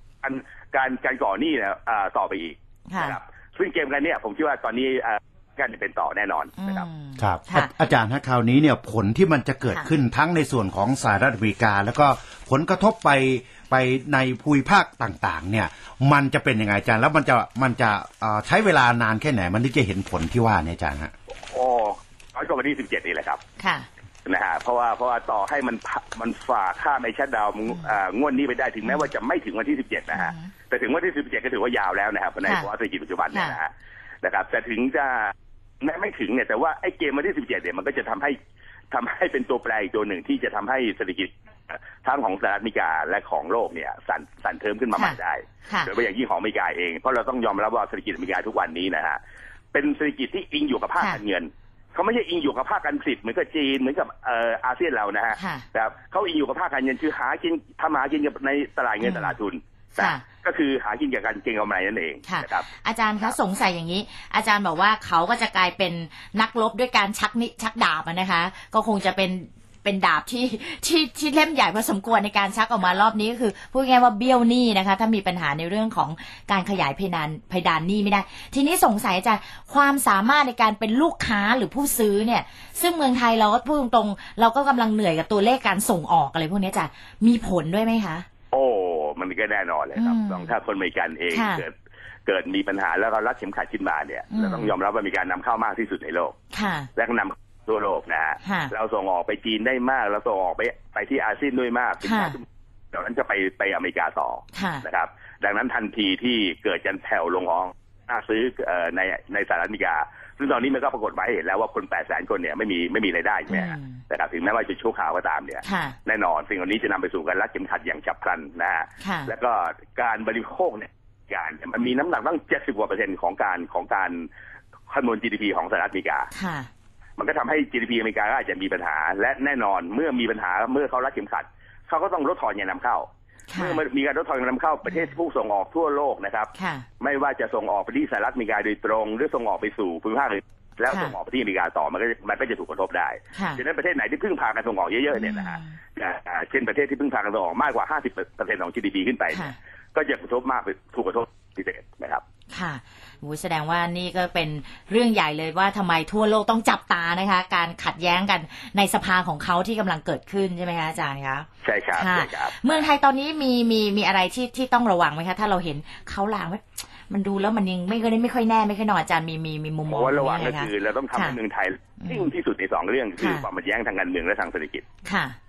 การการการก่อหนี้เนี่ยอ่าต่อไปอีกค่ะ นะครับซึ่งเกมกันเนี่ยผมคิดว่าตอนนี้อ่าการจะเป็นต่อแน่นอนอืนะครับมครับค่ะอาอาจารย์ฮะคราวนี้เนี่ยผลที่มันจะเกิดค่ะขึ้นทั้งในส่วนของสหรัฐอเมริกา แล้วก็ผลกระทบไปไปในภูมิภาคต่างๆ เนี่ย มันจะเป็นยังไงอาจารย์แล้วมันจะมันจะเอ่อใช้เวลานานแค่ไหนมันถึงจะเห็นผลที่ว่าเนี่ยอาจารย์ฮะโอ้ร้อยกว่าวันที่สิบเจ็ดนี่แหละครับค่ะ นะฮะเพราะว่าเพราะว่าต่อให้มันพะมันฝ่าข้ามไอ้ชัดดาวน์อ่างวดนี้ไปได้ถึงแม้ว่าจะไม่ถึงวันที่สิบเจ็ดนะฮะอืมแต่ถึงวันที่สิบเจ็ดก็ถือว่ายาวแล้วนะครับในค่ะภาวะเศรษฐกิจปัจจุบันเนี่ยค่ะนะฮะนะครับแต่ถึงจะแม้ไม่ถึงเนี่ยแต่ว่าไอ้เกมวันที่สิบเจ็ดเนี่ยมันก็จะทำให้ทำให้เป็นตัวแปรอีกตัวหนึ่งที่จะทำให้เศรษฐกิจทั้งของสหรัฐอเมริกาและของโลกเนี่ยสั่นสั่นเทิมขึ้นมาใหม่ได้ค่ะโดยเฉพาะอย่างยิ่งของอเมริกาเองเพราะเราต้องยอมรับว่าเศรษฐกิจอเมริกาทุกวันนี้นะฮะเป็นเศรษฐกิจที่อิงอยู่กับภาคค่ะการเงิน เขาไม่ใช่อิงอยู่กับภาคการผลิตเหมือนกับจีนเหมือนกับเอ่ออาเซียนเรานะฮะค่ะนะครับเขาอิงอยู่กับภาคการเงินคือหากินทำหากินกับในตลาดเงินอืมตลาดทุนค่ะนะก็คือหากินกับการเก็งกำไรนั่นเองค่ะนะครับอาจารย์คะสงสัยอย่างนี้ อาจารย์บอกว่าเขาก็จะกลายเป็นนักรบด้วยการชักนิชักดาบอะนะคะ ก็คงจะเป็น เป็นดาบที่ที่ที่เล่มใหญ่พอสมควรในการชักออกมารอบนี้ก็คือพูดง่ายๆว่าเบี้ยวหนี้นะคะ ถ้ามีปัญหาในเรื่องของการขยายเพดานเพดานหนี้ไม่ได้ ทีนี้สงสัยอาจารย์ความสามารถในการเป็นลูกค้าหรือผู้ซื้อเนี่ย ซึ่งเมืองไทยเราก็พูดตรงๆ เราก็กำลังเหนื่อยกับตัวเลขการส่งออกอะไรพวกนี้อาจารย์มีผลด้วยไหมคะ โอ้มันก็แน่นอนเลยครับอืมลองถ้าคนอเมริกันเองค่ะเกิดเกิดมีปัญหาแล้วก็รัดเข็มขัดขึ้นมาเนี่ยอืมเราต้องยอมรับว่ามีการนำเข้ามากที่สุดในโลกค่ะและก็นำ ทั่วโลกนะฮะค่ะเราส่งออกไปจีนได้มาก เราส่งออกไปไปที่อาเซียนด้วยมากสินค้าค่ะทุกเดี๋ยวนั้นจะไปไปอเมริกาต่อค่ะนะครับ ดังนั้นทันทีที่เกิดการแผ่วลงอองน่าซื้อเอ่อในในสหรัฐอเมริกา ซึ่งตอนนี้มันก็ปรากฏมาให้เห็นแล้วว่าคน8แสนคนเนี่ยไม่มีไม่มีรายได้ใช่ไหมฮะอืมนะครับถึงแม้ว่าจะชั่วคราวก็ตามเนี่ยค่ะแน่นอนสิ่งเหล่านี้จะนำไปสู่การรัดเข็มขัดอย่างฉับพลันนะฮะค่ะแล้วก็การบริโภคเนี่ยการเนี่ยมันมีน้ำหนักตั้ง70กว่าเปอร์เซ็นต์ของการของการคำนวณ GDP ของสหรัฐอเมริกาค่ะ มันก็ทำให้ GDP อเมริกาก็อาจจะมีปัญหา และแน่นอนเมื่อมีปัญหาเมื่อเขารัดเข็มขัดเขาก็ต้องลดทอนเงินนำเข้าค่ะเมื่อมันมีการลดทอนเงินนำเข้าประเทศผู้ส่งออกทั่วโลกนะครับค่ะไม่ว่าจะส่งออกไปที่สหรัฐอเมริกาโดยตรง หรือส่งออกไปสู่ภูมิภาคอื่นแล้วค่ะส่งออกไปที่อเมริกาต่อมันก็จะมันก็จะถูกกระทบได้ค่ะฉะนั้นประเทศไหนที่พึ่งพาการส่งออกเยอะๆเนี่ยนะฮะอ่าเช่นประเทศที่พึ่งพาการส่งออกมากกว่า 50%ของ GDP ขึ้นไปเนี่ค่ะยก็จะกระทบมากถูกกระทบพิเศษนะครับ ค่ะโอ้ยแสดงว่านี่ก็เป็นเรื่องใหญ่เลยว่าทำไมทั่วโลกต้องจับตานะคะ การขัดแย้งกันในสภาของเขาที่กำลังเกิดขึ้นใช่ไหมคะอาจารย์คะใช่ครับค่ะใช่ครับเมืองไทยตอนนี้มีมีมีอะไรที่ที่ต้องระวังไหมคะถ้าเราเห็นเขาลางว่ามันดูแล้วมันยังไม่ก็ได้ไม่ค่อยแน่ไม่ค่อยนอนอาจารย์มีมีมีมุมเพมองราะว่าระหว่างยัก็ไคะคือเราต้องทำให้ค่ะเมืองไทยอืมนิ่งที่สุดในสองเรื่องคือค่ะความขัดแย้งทางการเมืองและทางเศรษฐกิจค่ะ